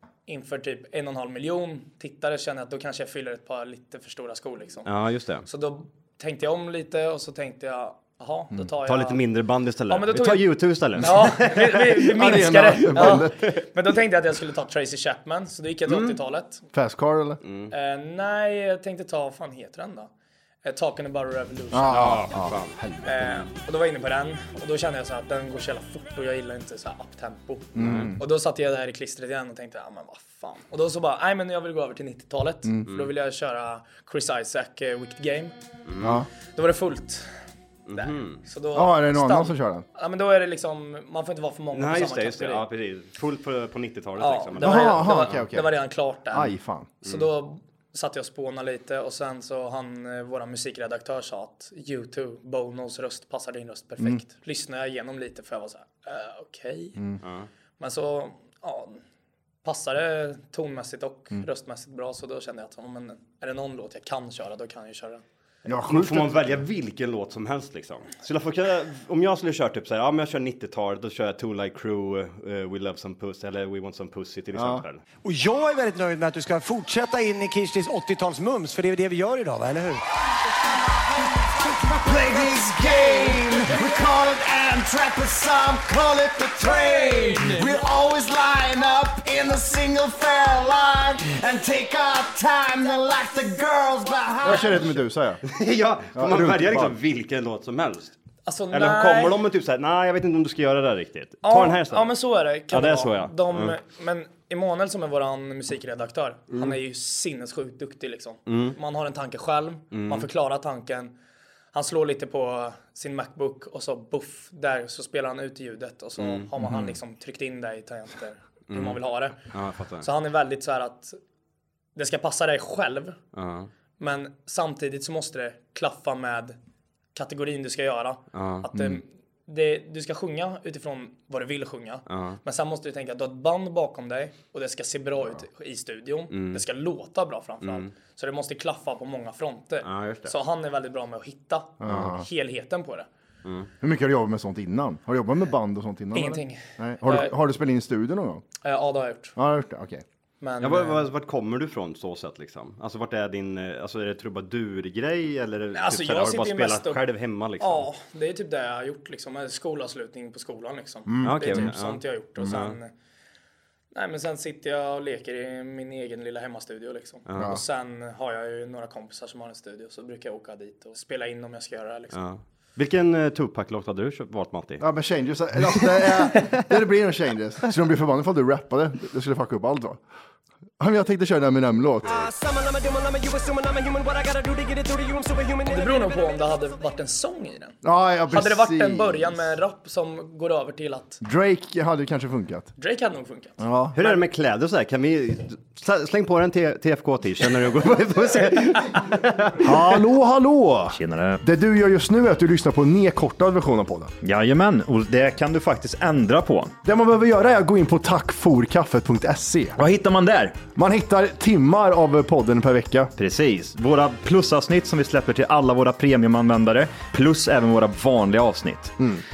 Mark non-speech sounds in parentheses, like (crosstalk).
inför typ en och en halv miljon tittare känner jag att då kanske jag fyller ett par lite för stora skor liksom. Ja, just det. Så då tänkte jag om lite och så tänkte jag Jaha, då tar jag... Ta lite mindre band istället. Ja, men då vi tog tar jag- YouTube istället. Ja, vi, vi, vi (laughs) minskar det. Ja. Men då tänkte jag att jag skulle ta Tracy Chapman, så då gick jag till Mm. 80-talet. Fast car eller? Eh, nej, jag tänkte ta, vad fan heter den då? Eh, Talking about a revolution. Ja, ja, ja. Eh, och då var jag inne på den och då kände jag så här att den går så jävla fort och jag gillar inte så här uptempo. Mm. Och då satt jag där i klistret igen och tänkte, ja men vad fan. Och då så bara, nej men jag vill gå över till 90-talet. Mm. För då vill jag köra Chris Isaac, eh, Wicked Game. Ja. Då var det fullt. Där. Mhm. Så då Ja, är det någon annan som kör den? Ja men då är det liksom, man får inte vara för många Nej på just samma det, just det. Ja precis. Fullt på, på 90-talet Ja, liksom. det var, redan, jaha, det, var, okej. det var redan klart där. Aj fan. Så då satt jag och spånade lite och sen så han, eh, våran musikredaktör sa att YouTube, Bonos röst passar din röst perfekt. Mm. Lyssnade jag igenom lite för jag var så här, eh, okej. Mm. Men så, ja, passade tonmässigt och Mm. röstmässigt bra så då kände jag att, ja, men är det någon låt jag kan köra då kan jag ju köra den. Ja, sjukt får man välja vilken låt som helst liksom? Skulle jag få, kunna- om jag skulle köra typ såhär, ja men jag kör 90-talet, då kör jag Two Like Crew, eh, We Love Some Pussy eller We Want Some Pussy till Ja. exempel. Och jag är väldigt nöjd med att du ska fortsätta in i Kirstis 80-talsmums, för det är det vi gör idag, va? eller hur? Play this game. We call it Amtrak, but some call it the train. We'll always line up in a single fare line and take our time and like the girls behind. Jag kör ett Medusa (laughs) ja. ja, får Ja, man välja liksom vilken låt som helst? Alltså, Eller nej. kommer de med typ såhär, nej jag vet inte om du ska göra det där riktigt. Ta Ja, den här istället. ja men så är det. Kan Ja, det är så, ja. De, Mm. Men Emanuel som är våran musikredaktör, Mm. han är ju sinnessjukt duktig liksom. Mm. Man har en tanke själv, Mm. man förklarar tanken. Han slår lite på sin Macbook och så buff, där så spelar han ut ljudet och så Mm. har man han Mhm. liksom tryckt in det i tangenter hur Mm. man vill ha det. Ja. Så han är väldigt så här att det ska passa dig själv, Ja. men samtidigt så måste det klaffa med kategorin du ska göra. Ja. Att det, Mm. Det, du ska sjunga utifrån vad du vill sjunga. Ja. Men sen måste du tänka att du har ett band bakom dig och det ska se bra ut i studion. Mm. Det ska låta bra framförallt. Mm. Så det måste klaffa på många fronter. Det. Så han är väldigt bra med att hitta Ja. helheten på det. Hur mycket har du jobbat med sånt innan? Har du jobbat med band och sånt innan? Ingenting. Har, du, Eh, har du spelat in i studion någon gång? Eh, Ja, det har jag gjort. Ja, jag har gjort det. Okej. Men, ja, var, eh, var, vart kommer du ifrån så sett liksom? Alltså vart är din, eh, alltså är det trubadurgrej eller Alltså, typ, såhär, jag har du bara spelat och- själv hemma liksom? Ja, det är typ det jag har gjort liksom. Med skolavslutning på skolan liksom. Mm. Det är typ okej, sånt ja. jag har gjort. Och Mm. sen, nej, men sen sitter jag och leker i min egen lilla hemmastudio liksom. Ja. Och sen har jag ju några kompisar som har en studio så brukar jag åka dit och spela in om jag ska göra det liksom. Ja. Vilken uh, Tupac-låt hade du valt Matti? Ja, men changes. Alltså, det, är, det blir en changes. Så de blir förbannade ifall du rappade. Det skulle fucka upp allt va? Jag tänkte köra en Eminem-låt. Det beror nog på om det hade varit en sång i den. Ja, ja, Hade det varit en precis. början med en rap som går över till att Drake hade kanske funkat. Drake hade nog funkat. Ja. Hur är det med kläder och så här? Kan vi sl- släng på en TFK-t-shirt när du går (laughs) på se. Hallå, hallå! Tjenare. Det du gör just nu är att du lyssnar på en nedkortad version av podden. Jajamän, och det kan du faktiskt ändra på. Det man behöver göra är att gå in på tackforkaffet.se. Vad hittar man där? Man hittar timmar av podden per vecka. Precis. Våra plusavsnitt som vi släpper till alla våra premiumanvändare, plus även våra vanliga avsnitt.